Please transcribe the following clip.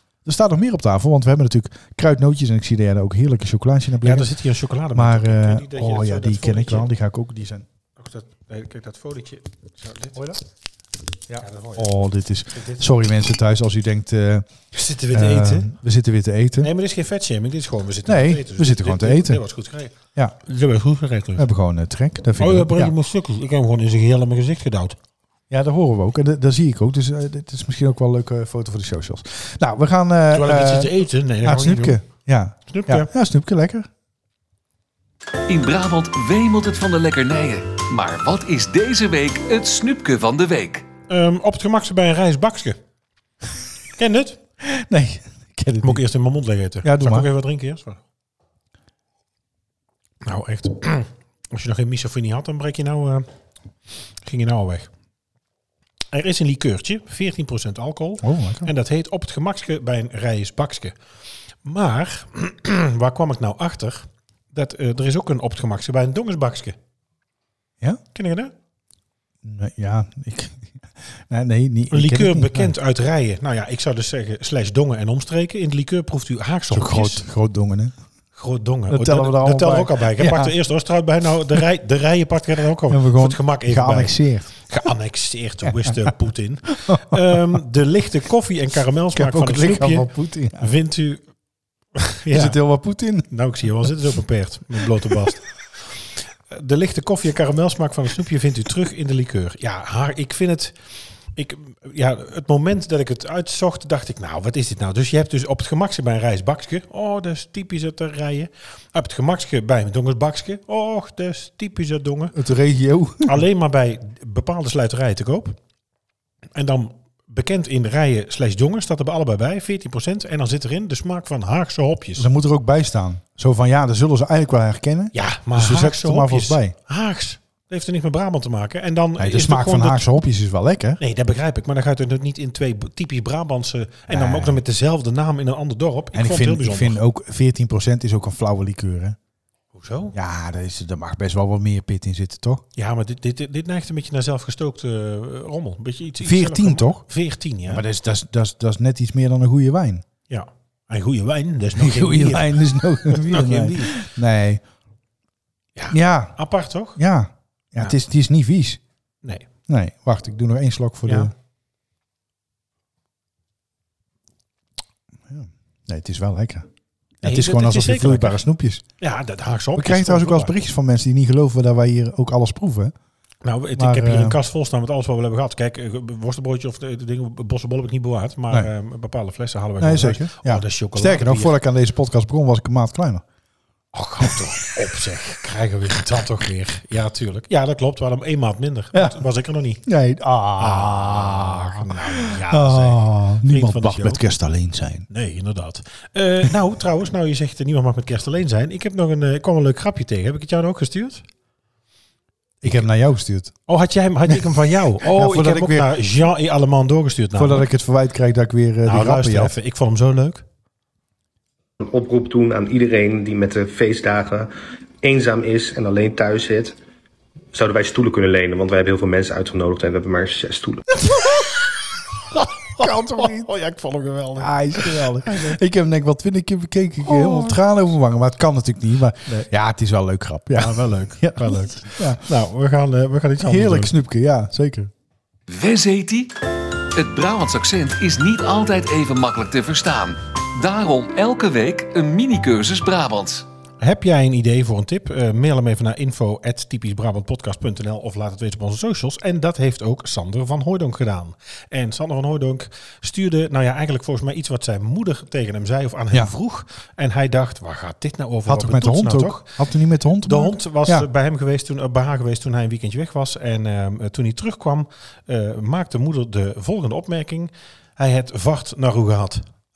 Er staat nog meer op tafel, want we hebben natuurlijk kruidnootjes en ik zie daar ook heerlijke chocolaatje naar Ja, brengen. er zit hier een chocolade. maar eh, Niet dat je oh dat ja, zo- die dat ken ik wel. fotootje- Die ga ik ook. Die zijn. Ook dat- nee, kijk, dat fotootje. Zo, dit. Hoor je dat? Ja, dat hoor je. Oh, dit is. Kijk, dit. Sorry mensen thuis, als u denkt. eh, Zitten we te eh, eten? we zitten weer te eten. Nee, maar dit is geen vetshaming. Dit is gewoon, we zitten Nee, gewoon te eten. we zitten dit- gewoon te dit- eten. Dit was goed geregeld. Ja. Dit was goed geregeld. We hebben gewoon eh, trek. Daar vind Oh ik ja, ook- breng je maar stukjes. Ik heb hem gewoon in zijn geheel aan mijn gezicht gedouwd. Ja, daar horen we ook. En dat, dat zie ik ook. Dus eh, dit is misschien ook wel een leuke eh, foto voor de socials. Nou, we gaan... eh Terwijl ik eh, iets zit te eten. Nee, dat naar gaan het we niet snoepje. Ja. doen. Snoepje. Ja. ja, snoepje, lekker. In Brabant wemelt het van de lekkernijen. Maar wat is deze week het snoepje van de week? Ehm, op het gemak ze bij een rijstbakje. Ken je het? Nee, ik ken het Moet ik niet. eerst in mijn mond leggen eten? Ja, doe Zal maar. ik ook even wat drinken eerst? Wacht. Nou, echt. Als je nog geen misofonie had, dan breek je nou, eh, ging je nou al weg. Er is een likeurtje, 14% alcohol. Oh, lekker. En dat heet op het gemakske bij een rijstbakske. Maar, waar kwam ik nou achter? Dat, eh, er is ook een op het gemakske bij een dongensbakske. Ja? Ken je dat? Nee, ja, ik... Nee, nee, niet, Een ik ken het likeur niet. bekend uit rijen. Nou ja, ik zou dus zeggen, slash dongen en omstreken. In de likeur proeft u Nee. Zo'n haaksopjes. groot, groot dongen, hè? Groot Dongen. Dat Oh, tellen we er allemaal dat tellen bij. ook al bij. Je Ja. pakt er eerst Oosterhout bij. Nou, de, rij, de rijen pakt er dan ook al En we voor gewoon het gemak even bij. geannexeerd. Geannexeerd, hoe is de Poetin? Ehm, de lichte koffie en karamelsmaak van het lichaam snoepje van Poetin. Ja. vindt u... Er ja, zit heel wat Poetin. nou ik zie je wel zitten op een paard met blote bast. De lichte koffie en karamelsmaak van het snoepje vindt u terug in de likeur. Ja, haar, ik vind het... Ik, ja, het moment dat ik het uitzocht, dacht ik, nou, wat is dit nou? Dus je hebt dus op het gemakje bij een rijstbakje. Oh, dat is typisch uit de rijen. Op het gemakje bij een dongensbakje. Oh, dat is typisch uit dongen Het regio. alleen maar bij bepaalde sluiterijen te koop. En dan bekend in de rijen slash jongen staat er bij allebei bij, 14%. En dan zit erin de smaak van Haagse hopjes. Dan moet er ook bij staan. Zo van, ja, dat zullen ze eigenlijk wel herkennen. Ja, maar Dus je zet Haagse er maar hopjes. vast bij. Haags. Dat heeft er niks met Brabant te maken. En dan Nee, is de het smaak gewoon van dat- Haagse hopjes is wel lekker. Nee, dat begrijp ik. Maar dan gaat het niet in twee b- typisch Brabantse... En dan Nee. ook nog met dezelfde naam in een ander dorp. Ik en ik vond het vind, heel ik bijzonder. vind ook 14% is ook een flauwe liqueur. Hè? Hoezo? Ja, daar, is, daar mag best wel wat meer pit in zitten, toch? Ja, maar dit, dit, dit neigt een beetje naar zelfgestookte eh, rommel. Een beetje iets, iets 14 zelfgestookte- toch? 14, ja. Maar dat is, dat, is, dat, is, dat is net iets meer dan een goede wijn. ja. En goede wijn, dat is nog geen goede bier. wijn is nog een Nog bier, geen nee. bier. Nee. Ja. Ja, ja. Apart, toch? ja. Het, is, het is niet vies. Nee. Nee, wacht, ik doe nog één slok voor Ja. de... Ja. Nee, het is wel lekker. het het- is gewoon het alsof is je zeker vloeibare lekker. snoepjes. Ja, dat haaks op. We krijgen trouwens ook wel eens berichtjes van mensen die niet geloven dat wij hier ook alles proeven. hè? Nou, het- ik maar, heb hier eh, een kast vol staan met alles wat we hebben gehad. Kijk, eh, worstenbroodje of de, de dingen, bossenbol heb ik niet bewaard. Maar Nee. eh, bepaalde flessen halen we Nee, gewoon thuis. zeker. Ja. Oh, dat is chocolade. Sterker nog, bier. voordat ik aan deze podcast begon, was ik een maand kleiner. Och, houd toch op zeg. Krijgen we dat toch weer. Ja, tuurlijk. Ja, dat klopt. We hadden hem één maand minder. Ja. Dat was ik er nog niet. Nee, ah. Ah, nou, ja, zeg. Ah, van niemand de mag show. met kerst alleen zijn. Nee, inderdaad. Eh, nou, trouwens, nou je zegt eh, niemand mag met kerst alleen zijn. Ik heb nog een, eh, ik kwam een leuk grapje tegen. Heb ik het jou nou ook gestuurd? Ik heb naar jou gestuurd. Oh, had, jij hem, had ik hem van jou? Oh, ik voordat heb ik ook weer- naar Jean et Allemand doorgestuurd. namelijk. Voordat ik het verwijt krijg dat ik weer eh, Nou, die grappen luister jou. even. Ik vond hem zo leuk. een oproep doen aan iedereen die met de feestdagen eenzaam is en alleen thuis zit. Zouden wij stoelen kunnen lenen? Want wij hebben heel veel mensen uitgenodigd en we hebben maar zes stoelen. Kan toch niet? Oh ja, ik vond hem geweldig. Ah, hij is geweldig. Oh. Ik heb hem denk ik wel twintig keer bekeken. Ik heb helemaal tranen over mijn wangen. Maar het kan natuurlijk niet. Maar ja, het is wel een leuk grap. Ja, Ja, wel leuk. Ja. Wel leuk. Ja. Nou, we gaan, eh, we gaan iets anders Heerlijk doen. snoepje, ja, zeker. Wes heet die? Het Brabants accent is niet altijd even makkelijk te verstaan. Daarom elke week een mini-cursus Brabants. Heb jij een idee voor een tip? Eh, mail hem even naar info.typischbrabantpodcast.nl of laat het weten op onze socials. En dat heeft ook Sander van Hooydonk gedaan. En Sander van Hooydonk stuurde, nou ja, eigenlijk volgens mij iets wat zijn moeder tegen hem zei of aan hem Ja. vroeg. En hij dacht, waar gaat dit nou over? Had Wat ook met de bedoelt hond ze nou ook. Had hij niet met de hond te De maken? hond was Ja. eh, bij hem geweest toen, eh, bij haar geweest toen hij een weekendje weg was. En ehm, toen hij terugkwam, eh, maakte moeder de volgende opmerking. Hij het vacht naar u gehad.